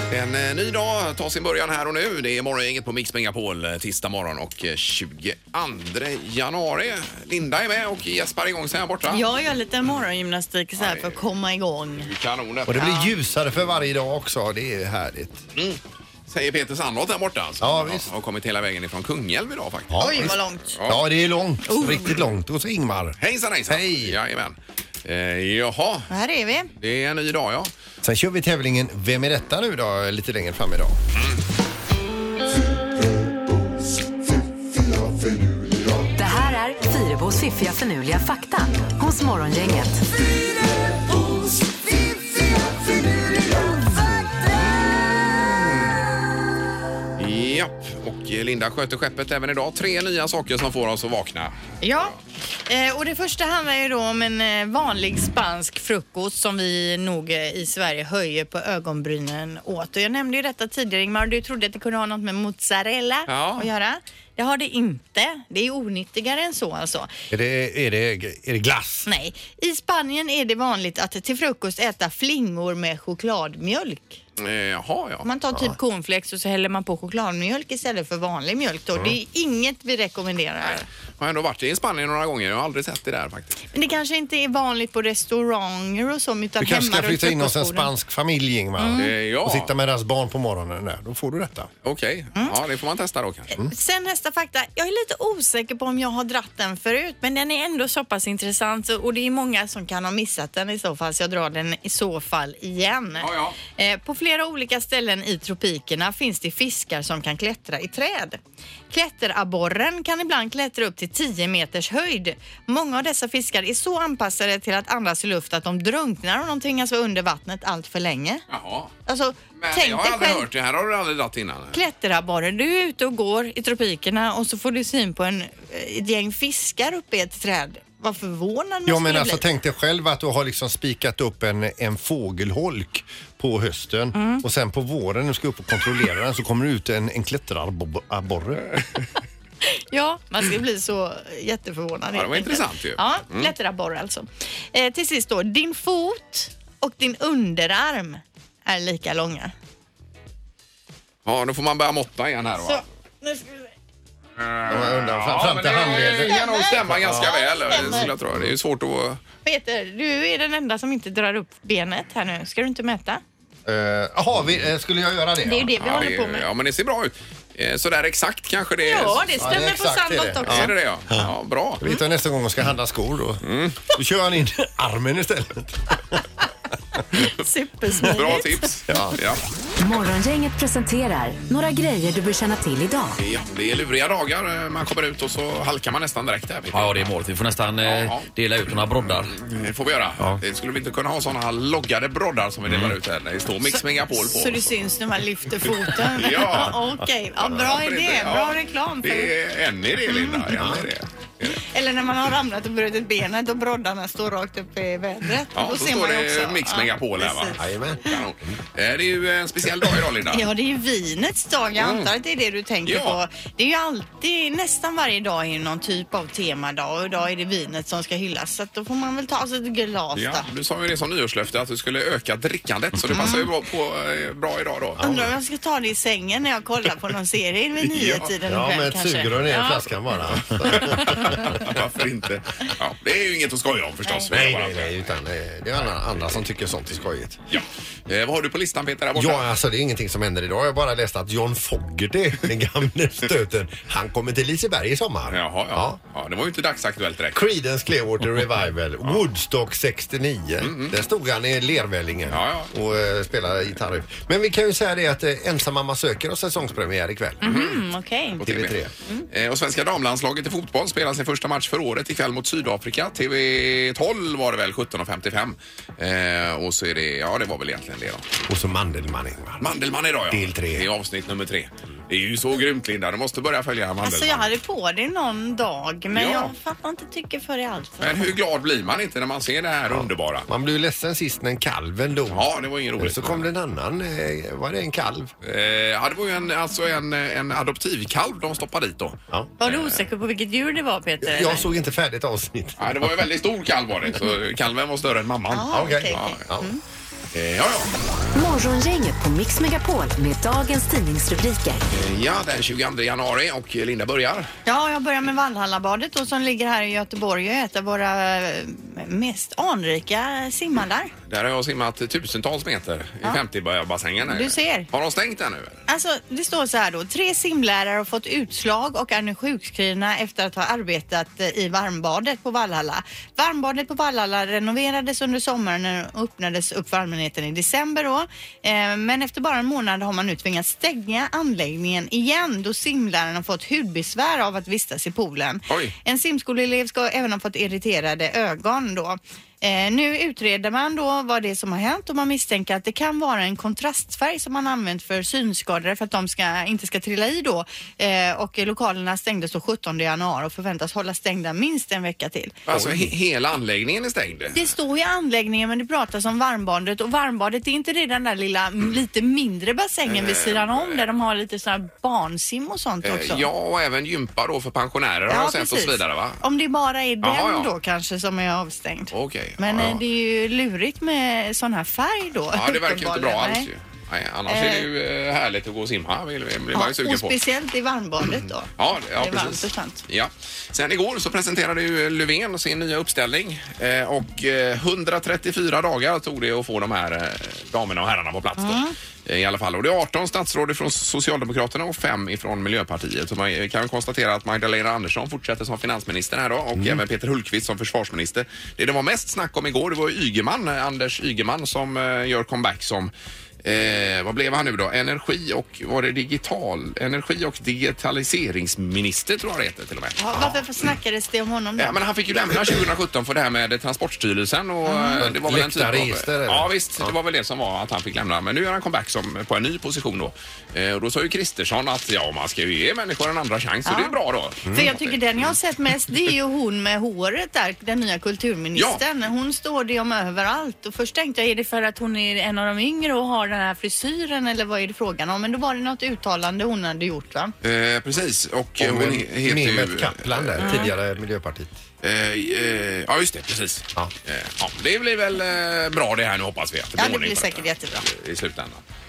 ta sin början här och nu. Det är morgongänget på Mix Megapol eh, tisdag morgon och eh, 22 januari. Linda är med och Jesper är igång sen här borta. Jag gör lite morgongymnastik så här Ja, för att komma igång. Kanon detta. Och det blir ljusare för varje dag också. Det är ju härligt. Säger Peter Sandholt där borta. Alltså. Ja, visst. Har kommit hela vägen ifrån Kungälv idag faktiskt. Ja, Oj, visst. vad långt. Oh. Ja. Ja, det är långt. Riktigt långt. Och så Ingmar. Hejsan hejsan. Hej. Jajamän. Eh, jaha, Och här är vi. det är en ny dag ja. Sen kör vi tävlingen Vem är detta nu då? Lite längre fram idag. Det här är Fyrabos fiffiga förnuliga fakta hos Morgongänget. Japp, och eh, Linda sköter skeppet även idag. Tre nya saker som får oss att vakna. Ja, eh, och det första handlar ju då om en eh, vanlig spansk frukost som vi nog eh, i Sverige höjer på ögonbrynen åt. Och jag nämnde ju detta tidigare Ingmar, och du trodde att det kunde ha något med mozzarella Ja. att göra. Det har det inte. Det är onyttigare än så alltså. Är det, är det, är det glass? Nej, i Spanien är det vanligt att till frukost äta flingor med chokladmjölk. Eh, Jaha, ja. Man tar typ cornflakes och så häller man på chokladmjölk istället för vanlig mjölk Mm. då. Det är inget vi rekommenderar. Jag har ändå varit i Spanien några gånger. Jag har aldrig sett det där faktiskt. Men det kanske inte är vanligt på restauranger och så utan Du hemma kanske ska runt Mm. flytta in hos en frukostborden. spansk familj Ingmar. Eh, ja. Och sitta med deras barn på morgonen där. Då får du detta. Okej, ja, det får man testa då kanske. Sen nästa fakta. Jag är lite osäker på om jag har dratt den förut men den är ändå så pass intressant så- och det är många som kan ha missat den i så fall så jag drar den i så fall igen. Ja, Eh, På flera olika ställen i tropikerna finns det fiskar som kan klättra i träd. Klätterabborren kan ibland klättra upp till 10 meters höjd. Många av dessa fiskar är så anpassade till att andas i luft att de drunknar om de tvingas vara under vattnet allt för länge. Jaha. Alltså, Men tänk jag har dig aldrig själv hört det här. har du aldrig dragit innan? klätterabborren. Du är ute och går i tropikerna och så får du syn på en, eh, ett gäng fiskar uppe i ett träd. Vad förvånad Ja man men skulle alltså bli. tänk dig själv att du har liksom spikat upp en, en fågelholk på hösten Mm. och sen på våren när du ska upp och kontrollera den så kommer det ut en, en klätterabborre. Ja, man ska bli så jätteförvånad. Ja, det var helt enkelt. intressant ju. Mm. Ja, klätterabborre alltså. Eh, till sist då, din fot och din underarm är lika långa. Ja, då får man börja måtta igen här Så, va? nu ska vi se. Jag undrar, fram, fram men till det handleden. kan nog stämma ganska Ja, väl. eh, det stämmer. skulle Jag tro. Det är ju svårt att... Peter, du är den enda som inte drar upp benet här nu. Ska du inte mäta? Eh, Jaha, vi- eh, skulle jag göra det? Det är ju det vi Ja, håller på det, med. ja, men det ser bra ut. Eh, Sådär exakt kanske det är. Ja, det Ja, det stämmer är på exakt det är Sandholt det. också. Är det det ja? Ja, bra. Jag vet jag nästa gång jag ska handla skor då. Då kör han in armen istället. Supersmidigt. Bra tips. Ja. Ja. Morgongänget presenterar några grejer du bör känna till idag. det är luriga dagar. eh, Man kommer ut och så halkar man nästan direkt där. Ja, det är målet. Vi får nästan eh, Ja. dela ut några broddar. Det får vi göra. Det skulle vi inte kunna ha såna här loggade broddar som vi delar ut här. Det står Mix Megapol på. Så det syns när man lyfter foten? Ja. Okej, ja, bra Varför idé. inte? Ja. Bra reklam. Mm. För, Det är en idé, Linda. En idé. eller när man har ramlat och brutit benet och broddarna står rakt upp i vädret. Ja, Då så ser står man ju det också. Mix Ja, Megapol här, va? precis. Jajamän. Kanon. Eh, Det är ju en speciell dag idag, Linda. Ja, det är ju vinets dag. Jag antar att det är det du tänker Mm. Ja. på. Det är ju alltid, nästan varje dag är det någon typ av temadag och idag är det vinet som ska hyllas. Så att då får man väl ta sig ett glas Ja, då. du sa ju det som nyårslöfte att du skulle öka drickandet så det passar Mm. ju bra, på, eh, bra idag då. Undrar om jag ska ta det i sängen när jag kollar på någon serie vid niotiden Ja, ikväll med ett kanske. sugrör ner i Ja. flaskan bara. Varför inte? Ja, det är ju inget att skoja om förstås. Nej, nej, nej, utan eh, det är alla andra som tycker sånt är skojigt. Ja. Eh, vad har du på listan Peter där borta? Ja, alltså det är ingenting som händer idag. Jag bara läste att John Fogerty, den gamle stöten, han kommer till Liseberg i sommar. Jaha, ja. ja. Det var ju inte dagsaktuellt direkt. Creedence Clearwater Revival, Woodstock 69. Där stod han i lervällingen Ja, och eh, spelade gitarr. Men vi kan ju säga det att eh, Ensam mamma söker har säsongspremiär ikväll. Mm, Okej. på TV3. Mm. Eh, Och svenska damlandslaget i fotboll spelar sin första match för året ikväll mot Sydafrika. TV12 var det väl, 17.55. Eh, och så är det, ja det var väl egentligen det då. Och så Mandelmann Ingmar. Mandelmann idag ja. Del tre. Det är avsnitt nummer tre. Det är ju så grymt Linda, du måste börja följa Mandelmann. Alltså jag hade på det någon dag men Ja. Eh, jag fattar inte tycker för det alltså. Men hur glad blir man inte när man ser det här underbara? Man blev ju ledsen sist när kalven dog. Ja, det var ju roligt. Så kom det en annan, eh, var det en kalv? Eh, ja, det var ju en, alltså en, en adoptivkalv de stoppade dit då. Ja. Var du osäker på vilket djur det var Peter? eller? Jag såg inte färdigt avsnitt. Ja, det var ju en väldigt stor kalv var det, så kalven var större än mamman. Ah, okej, Ja, okej. ja. Eh, ja, ja. Morgongänget på Mix Megapol med dagens tidningsrubriker. Eh, ja, den 22 januari och Linda börjar. Ja, jag börjar med Valhallabadet då, som ligger här i Göteborg och är ett av våra eh, mest anrika simhallar. Där har jag simmat tusentals meter i 50-bassängen. Du ser. Har de stängt den nu? eller? Alltså, det står så här då. Tre simlärare har fått utslag och är nu sjukskrivna efter att ha arbetat eh, i varmbadet på Vallhalla. Varmbadet på Vallhalla renoverades under sommaren och öppnades upp för allmänheten i december då. Eh, Men efter bara en månad har man nu tvingats stänga anläggningen igen då simlärarna fått hudbesvär av att vistas i poolen. Oj. En simskoleelev ska även ha fått irriterade ögon då. Eh, nu utreder man då vad det är som har hänt och man misstänker att det kan vara en kontrastfärg som man använt för synskadade för att de ska, inte ska trilla i då. Eh, och lokalerna stängdes då 17 januari och förväntas hålla stängda minst en vecka till. Alltså, he hela anläggningen är stängd. Det står ju anläggningen men det pratas om varmbadet och varmbadet är inte det den där lilla m, lite mindre bassängen vid sidan om där de har lite sån här barnsim och sånt Eh, också. Ja, och även gympa då för pensionärer har jag sett och så vidare va? Om det bara är den Jaha, ja. då kanske som är avstängd. Okej, Men ja, eh, ja. det är ju lurigt med sån här färg då. Ja, det verkar ju inte bra uppenbarligen. alls Nej. ju. Nej, annars är det ju eh, härligt att gå och simma, vill- blir man ju Ja, sugen och på. speciellt i varmbadet då. Ja, det- ja det är varmt och precis. skönt. Ja. Sen igår så presenterade ju Löfven sin nya uppställning eh, och eh, 134 dagar tog det att få de här eh, damerna och herrarna på plats. Då. Eh, I alla fall. Och det är 18 statsråd från Socialdemokraterna och 5 ifrån Miljöpartiet. Så man eh, kan konstatera att Magdalena Andersson fortsätter som finansminister här då och även Peter Hultqvist som försvarsminister. Det det var mest snack om igår det var Ygeman, eh, Anders Ygeman som eh, gör comeback som Eh, vad blev han nu då? Energi och var det digital? Energi och digitaliseringsminister tror jag det heter till och med. Ja, varför snackades det om honom då? Ja, men han fick ju lämna 2017 för det här med Transportstyrelsen och eh, det var väl en typ Läckta av... register, eller? Ja visst, det var väl det som var att han fick lämna. Men nu gör han comeback som, på en ny position då. Eh, och då sa ju Kristersson att ja, man ska ju ge människor en andra chans och Ja. det är bra då. För jag tycker den jag har sett mest det är ju hon med håret där, den nya kulturministern. Hon står det om överallt och först tänkte jag är det för att hon är en av de yngre och har den här frisyren eller vad är det frågan om? Men då var det något uttalande hon hade gjort va? Eh, precis, och eh, Om hon en- heter ju... Mehmet Kaplan där, tidigare Miljöpartiet. Eh, eh, ja, just det, precis. Ja. Eh, ja, det blir väl eh, bra det här nu hoppas vi. Att Ja, det ordning blir på säkert detta jättebra. I slutändan.